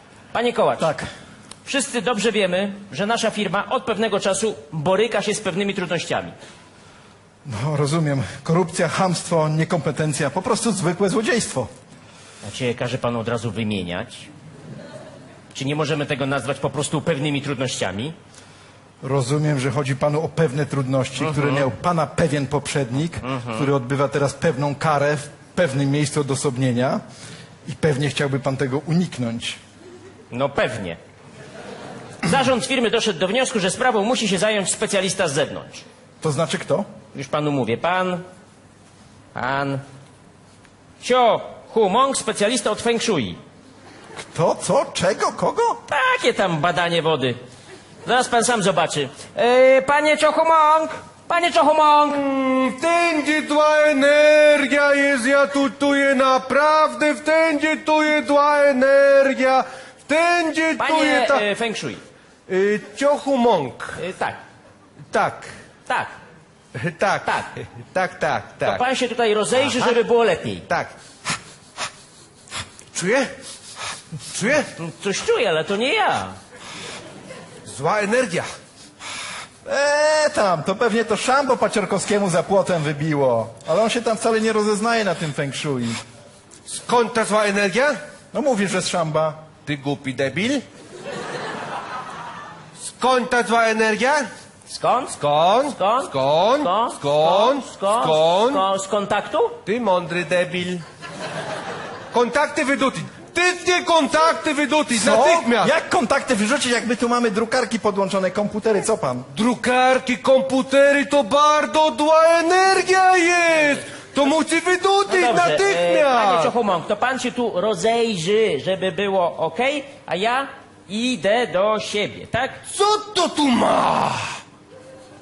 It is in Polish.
panie Kołacz. Tak. Wszyscy dobrze wiemy, że nasza firma od pewnego czasu boryka się z pewnymi trudnościami. No, rozumiem. Korupcja, chamstwo, niekompetencja, po prostu zwykłe złodziejstwo. Cię każe pan od razu wymieniać? Czy nie możemy tego nazwać po prostu pewnymi trudnościami? Rozumiem, że chodzi panu o pewne trudności, które miał pana pewien poprzednik, który odbywa teraz pewną karę w pewnym miejscu odosobnienia i pewnie chciałby pan tego uniknąć. No pewnie. Zarząd firmy doszedł do wniosku, że sprawą musi się zająć specjalista z zewnątrz. To znaczy kto? Już panu mówię, pan, pan, Cio Hu Mong, specjalista od Feng Shui. Kto, co, czego, kogo? Takie tam badanie wody. Zaraz pan sam zobaczy. E, panie Cio Hu Mong, panie Cio Hu Mong, Wtędzie tła energia jest, ja tu czuję naprawdę, wtędzie czuję tła energia, wtędzie czuję panie ta... e, Feng Shui. Y, Ciochu Mąk. E, tak, Tak, tak. tak, Tak. tak, tak, To tak, pan się tutaj rozejrzy, żeby było lepiej. tak. Czuję? Czuję? Coś czuję, ale to nie ja. Zła energia. Eee, tam, to pewnie to szambo paciorkowskiemu za płotem wybiło. Ale on się tam wcale nie rozeznaje na tym feng shui. Skąd ta zła energia? No mówisz, że z szamba. Ty głupi debil. Skąd ta zła energia? Skąd? Skąd? Skąd? Skąd? Skąd? Skąd? Skąd? Skąd? Skąd? Z kontaktu? Ty mądry debil. Kontakty wyduti. Ty nie kontakty wyduti, natychmiast. Jak kontakty wyrzucić, jak my tu mamy drukarki podłączone, komputery, co pan? Drukarki, komputery to bardzo zła energia jest. To musi No wydusić dobrze, e, panie natychmiast. Ciochomąk, to pan się tu rozejrzy, żeby było ok, a ja idę do siebie, tak? Co to tu ma?